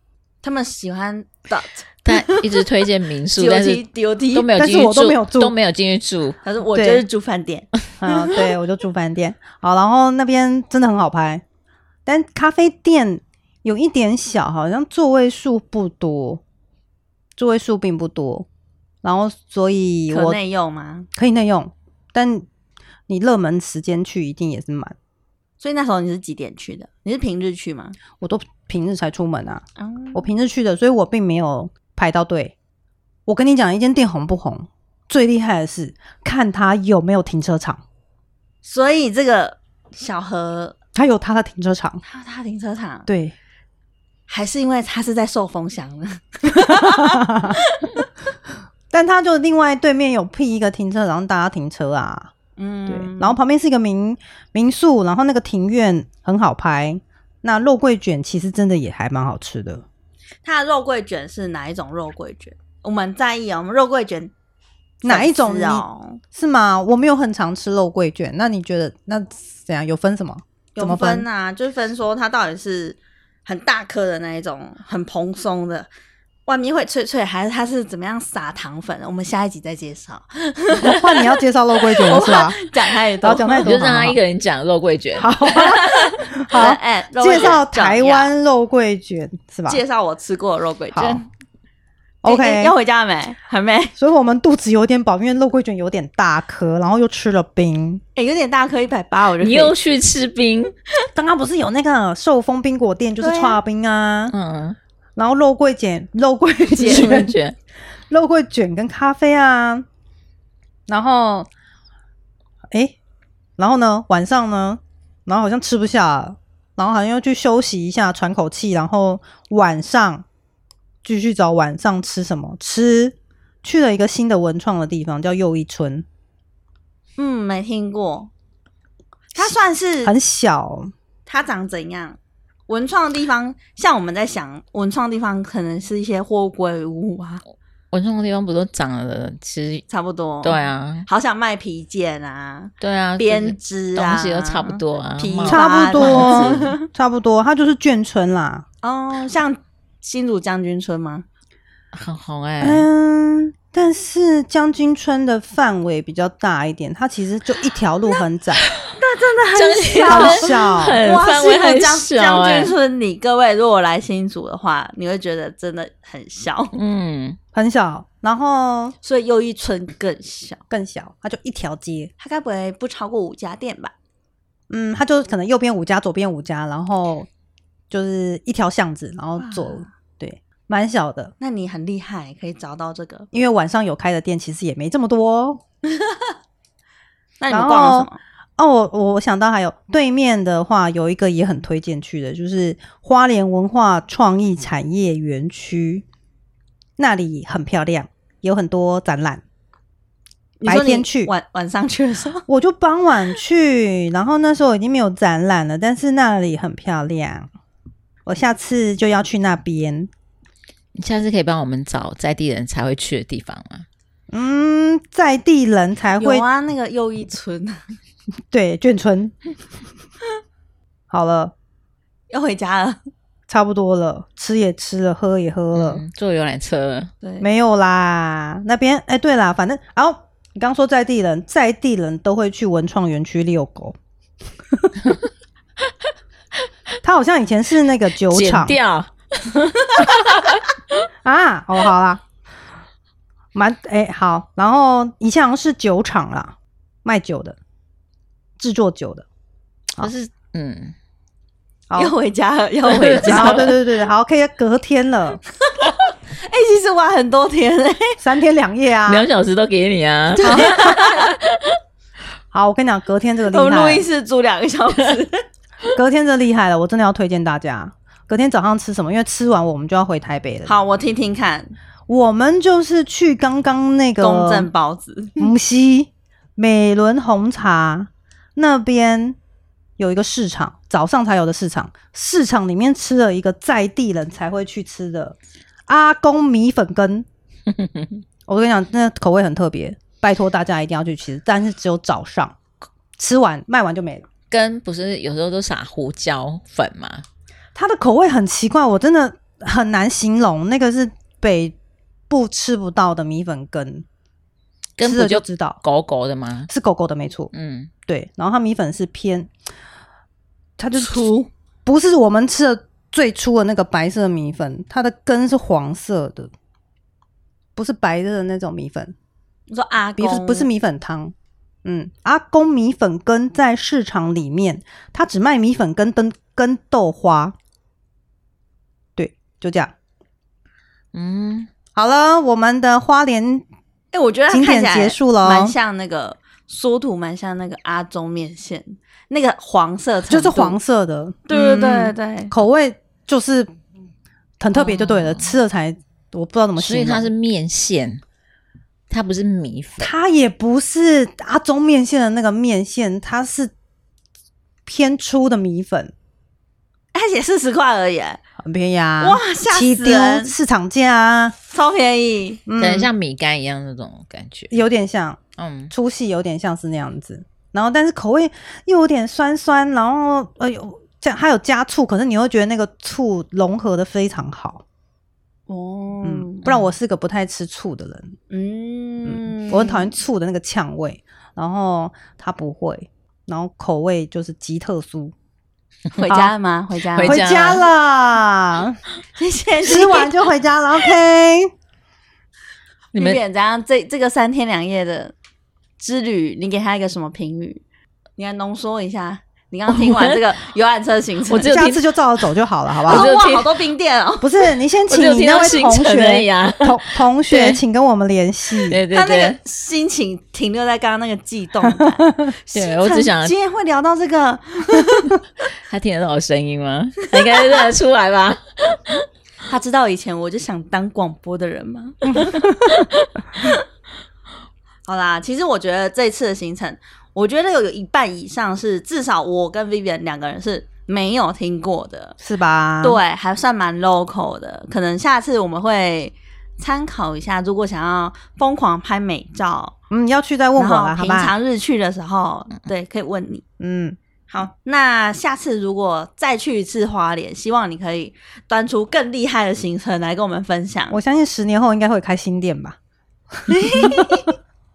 他们喜欢 dot 他一直推荐民宿，但是 dot dot，都没有但进是去住，我都没有住都没有进去住。他说我就对是住饭店，嗯，对，我就住饭店。好，然后那边真的很好拍，但咖啡店有一点小，好像座位数不多，座位数并不多。然后，所以可我内用吗？可以内用，但你热门时间去一定也是满。所以那时候你是几点去的？你是平日去吗？我都平日才出门啊，嗯，我平日去的，所以我并没有排到队。我跟你讲，一间店红不红，最厉害的是看它有没有停车场，所以这个小何它有它的停车场。他他停车场，对，还是因为他是在受风箱呢？但他就另外对面有辟一个停车，然后大家停车啊，嗯，对，然后旁边是一个民民宿，然后那个庭院很好拍，那肉桂卷其实真的也还蛮好吃的，它的肉桂卷是哪一种肉桂卷？我们在意啊，我们肉桂卷 哪一种粉丝哦？是吗？我没有很常吃肉桂卷，那你觉得那怎样？有分什么？怎有么分啊，就是分说它到底是很大颗的那一种，很蓬松的，外面会脆脆，还是它是怎么样撒糖粉的？我们下一集再介绍。换你要介绍肉桂卷了是 吧？讲太多，好讲太你多就让他一个人讲肉桂卷，好，啊对好， 哎，肉桂介卷绍怎台样，湾肉桂卷是吧介绍我吃过的肉桂卷。好哎哎？OK，要回家了没？还没。所以我们肚子有点饱，因为肉桂卷有点大颗，然后又吃了冰。哎，有点大颗，一百八，我就可你以又去吃冰，刚刚不是有那个寿丰冰果店，就是对啊串冰啊，嗯，然后肉桂卷、肉桂肉桂卷、卷， 肉桂卷跟咖啡啊，然后，诶，然后呢，晚上呢，然后好像吃不下了，然后好像要去休息一下，喘口气，然后晚上继续找晚上吃什么吃。去了一个新的文创的地方，叫又一村，嗯，没听过。它算是很小，它长怎样？文创的地方，像我们在想文创地方，可能是一些货柜屋啊，文创的地方不都长了？其实差不多。对，啊，好想卖皮件啊，对啊，编织东啊，西都差不。多啊，皮帽好差吧不多，差不多，它就是眷村啦。哦，像新竹将军村吗？很红哎、嗯，但是将军村的范围比较大一点，它其实就一条路很 窄，真很小。欸很哇，范围是很将小将哎、军村，你各位如果来新竹的话，你会觉得真的很小，嗯，很小，然后所以又一村更小。更小，它就一条街。它该不会不超过五家店吧？嗯，它就可能右边五家，左边五家，然后就是一条巷子，然后走哇，对，蛮小的。那你很厉害，可以找到这个。因为晚上有开的店，其实也没这么多哦。那你们逛了什么？哦，我我想到还有对面的话，有一个也很推荐去的，就是花莲文化创意产业园区，那里很漂亮，有很多展览。你说白天你去晚晚上去的时 候，我就傍晚去，然后那时候已经没有展览了，但是那里很漂亮，我下次就要去那边。你下次可以帮我们找在地人才会去的地方吗？嗯，在地人才会、有啊，那个又一村对眷村。 好了，要回家了。差不多了，吃也吃了，喝也 喝了。嗯，坐游览车了对，没有啦，那边哎、对啦，反正然后、你刚说在地人，在地人都会去文创园区遛狗。 他好像以前是那个酒剪 厂掉，啊，哦，好啦，蛮哎、好，然后以前好像是酒厂啦，卖酒的，制作酒的。好就是嗯，好，要回家了，要 回家然后了。对对对对，好，可以隔天 了，哎、其实玩很多天哎、三天两夜啊。两小时都给 你啊，好，我跟你讲，隔天这个 厉我们录害音。室住两个小时， 隔天这厉害了，我真的要推荐大家。隔天早上吃什么？因为吃完我们就要回台北了。，好，我听听 看。我们就是去刚刚那个公正包子，无锡美伦红茶那边有一个市场，早上才有的市场。市场里面吃了一个在地人才会去吃的阿公米粉 羹。我跟你讲，那口味很特别，拜托大家一定要去吃，但是只有早上吃完卖完就没了。跟不是有时候都撒胡椒粉嘛，它的口味很奇怪，我真的很难形容。那个是北部吃不到的米粉羹，跟吃不了就就知道狗狗的吗？是狗狗的没错。嗯，对，然后它米粉是偏，它就粗，不是我们吃的最粗的那个白色米粉，它的根是黄色的，不是白色的那种米粉，你说阿不是公不是米粉汤。嗯，阿公米粉羹在市场里面，它只卖米粉羹跟跟豆花，对，就这样。嗯，好了，我们的花莲哎、我觉得它景看点起来结束了哦蛮像那个缩图，蛮像那个阿中面线，那个黄色程度就是黄，色的，对对对嗯对，口味就是很特别，就对了，嗯哦吃了才我不知道怎么所形以容。它是面线，它不是米粉，它也不是阿中面线的那个面线，它是偏粗的米粉，而且四十块而已，很便宜啊！哇吓七死丢人市场价啊，超便宜。嗯可能像米干一样那种感觉。有点像嗯，粗细，有点像是那样子。然后，但是口味又有点酸酸，然后哎呦，加还有加醋，可是你会觉得那个醋融合的非常好。哦嗯，不然我是个不太吃醋的人，嗯，我很讨厌醋的那个呛味，然后他不会，然后口味就是极特殊。回家了 吗？回家了吗，回回家家 啦，谢谢。吃完就回家了。OK，你你们们这样，这这个三天两夜的之旅，你给他一个什么评语？你来浓缩一下。你刚刚听完这 个游览车行程， 我只有下听次就照着走就好了，好不哦我 好只？有哇，听好多冰店哦。不是，你先我请只有你听那到位行同程而已学，啊同同学，对请跟我们联系。对 对他那对个，心情停留在刚刚那个悸动 感。对我只很想今天会聊到这个，他听得到我声音吗？ 他应该认得出 来吧？他知道以前我就想当广播的人 吗？好啦，其实我觉得这次的行程，我觉得有一半以上是至少我跟 Vivian 两个人是没有听过的，是吧？对，还算蛮 local 的。可能下次我们会参考一下，如果想要疯狂拍美照，嗯，要去再问我了，然后好平吧？常日去的时候，对，可以问你。嗯，好，那下次如果再去一次花莲，希望你可以端出更厉害的行程来跟我们分享。我相信十年后应该会开新店吧。